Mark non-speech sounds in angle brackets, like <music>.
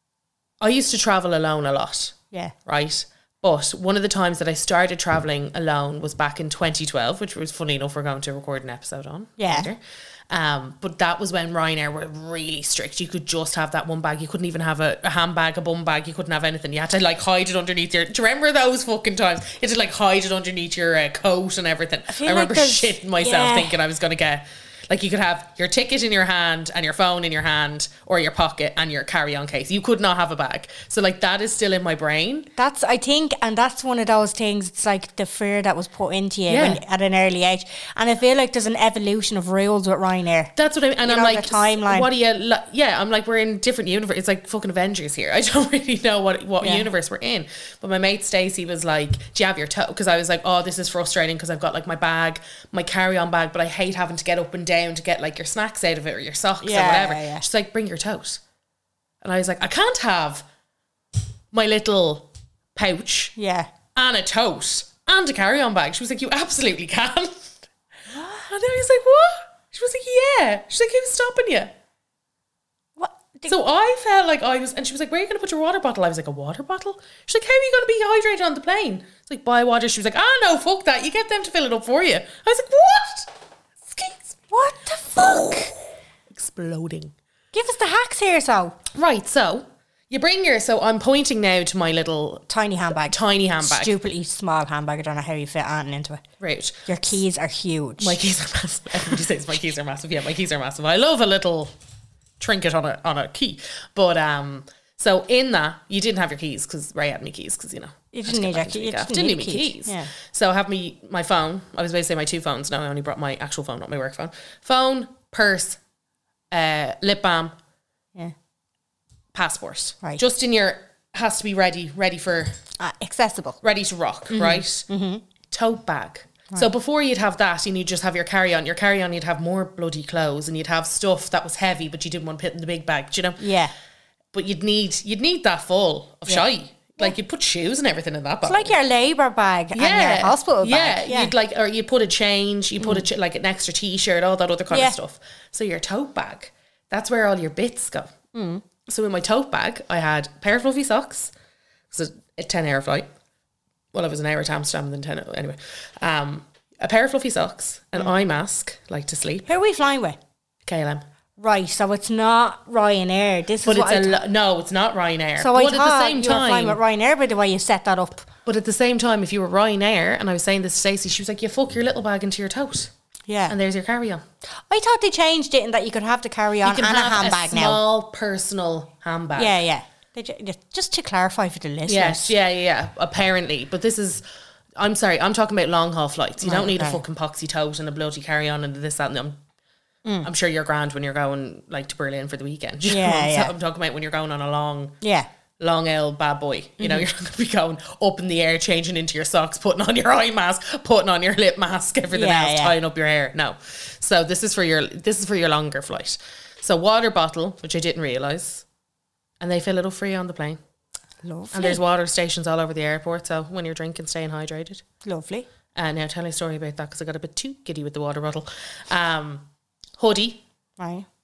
I used to travel alone a lot Yeah. right? But one of the times that I started traveling alone was back in 2012, which was funny enough. We're going to record an episode on. Yeah. Um, but that was when Ryanair were really strict. You could just have that one bag. You couldn't even have a, a handbag, a bum bag. You couldn't have anything. You had to like hide it underneath your. Do you remember those fucking times? You had to like hide it underneath your uh, coat and everything. I, feel like remember there's- shitting myself yeah. thinking I was going to get. Like you could have your ticket in your hand and your phone in your hand or your pocket and your carry on case. You could not have a bag. So like that is still in my brain. That's I think, and that's one of those things. It's like the fear that was put into you Yeah. when, at an early age, and I feel like there's an evolution of rules with Ryanair. That's what I mean. And You I'm know, the like, timeline. What do you? Li- yeah, I'm like, we're in different universe. It's like fucking Avengers here. <laughs> I don't really know what what Yeah. universe we're in. But my mate Stacey was like, "Do you have your toe?" Because I was like, "Oh, this is frustrating because I've got like my bag, my carry on bag, but I hate having to get up and down to get like your snacks out of it or your socks Yeah, or whatever." yeah, yeah. She's like, "Bring your tote," and I was like, "I can't have my little pouch Yeah, and a tote and a carry on bag. She was like, You absolutely can. And I was like, What? She was like, Yeah. She's like, Who's stopping you? What? Did- So I felt like I was, and she was like, "Where are you going to put your water bottle?" I was like, "A water bottle." She's like, "How are you going to be hydrated on the plane?" It's like, "Buy water." She was like, "Ah, no, fuck that. You get them to fill it up for you." I was like, "What?" Skeets. what the fuck? Exploding. Give us the hacks here, so Right. So you bring your. So I'm pointing now to my little tiny handbag, tiny handbag. stupidly small handbag. I don't know how you fit Anton into it. Right. Your keys are huge. My keys are massive. <laughs> Everybody says my keys are massive. Yeah, my keys are massive. I love a little trinket on a on a key. But um, so in that you didn't have your keys because Ray had me keys because you know You I didn't had to need get back your key- into the you gaff. didn't need me your keys. keys. Yeah. So I have me my phone. I was about to say my two phones. No, I only brought my actual phone, not my work phone. Phone, purse, uh, lip balm, yeah. passport. Right. Just in your has to be ready, ready for Uh, accessible. ready to rock, Mm-hmm. right? Tote bag. So before you'd have that, and you'd just have your carry on. Your carry on, you'd have more bloody clothes, and you'd have stuff that was heavy, but you didn't want to put in the big bag. Do you know? Yeah. But you'd need you'd need that full of shite. Like you'd put shoes and everything in that It's bag. like your labour bag and your hospital yeah. bag. Yeah. Mm. you'd like, or you put a change, you put a ch- like an extra t-shirt, all that other kind Yeah. of stuff. So your tote bag, that's where all your bits go. Mm. So in my tote bag, I had a pair of fluffy socks. It was a, a ten hour flight. Well, it was an hour to Amsterdam, then ten. Anyway, um, a pair of fluffy socks, Mm. an eye mask, like to sleep. Who are we flying with? KLM, Right, so it's not Ryanair. This but is it's what a I lo- no, it's not Ryanair. so but I at thought the same you were flying time, with Ryanair by the way you set that up. but at the same time, if you were Ryanair, and I was saying this to Stacey, she was like, "You fuck your little bag into your tote, Yeah, and there's your carry on." I thought they changed it in that you could have the carry on you can and a have handbag a now. small personal handbag. Yeah, yeah. They ju- just to clarify for the listeners, Yes. Yeah. Yeah. yeah, Apparently, but this is. I'm sorry. I'm talking about long haul flights. You don't need a okay. fucking poxy tote and a bloody carry on and this that and the- I'm, I'm sure you're grand when you're going like to Berlin for the weekend. <laughs> You know Mm. Yeah, what I'm sa- yeah. I'm talking about when you're going on a long, yeah, long L bad boy. You know, Mm-hmm. you're not gonna be going up in the air, changing into your socks, putting on your eye mask, putting on your lip mask, everything Yeah, else, yeah. tying up your hair. No. So this is for your this is for your longer flight. So water bottle, which I didn't realise. And they fill it up for you on the plane. lovely, And there's water stations all over the airport. So when you're drinking, staying hydrated. lovely. Uh, now tell me a story about that because I got a bit too giddy with the water bottle. Um, hoodie. Right,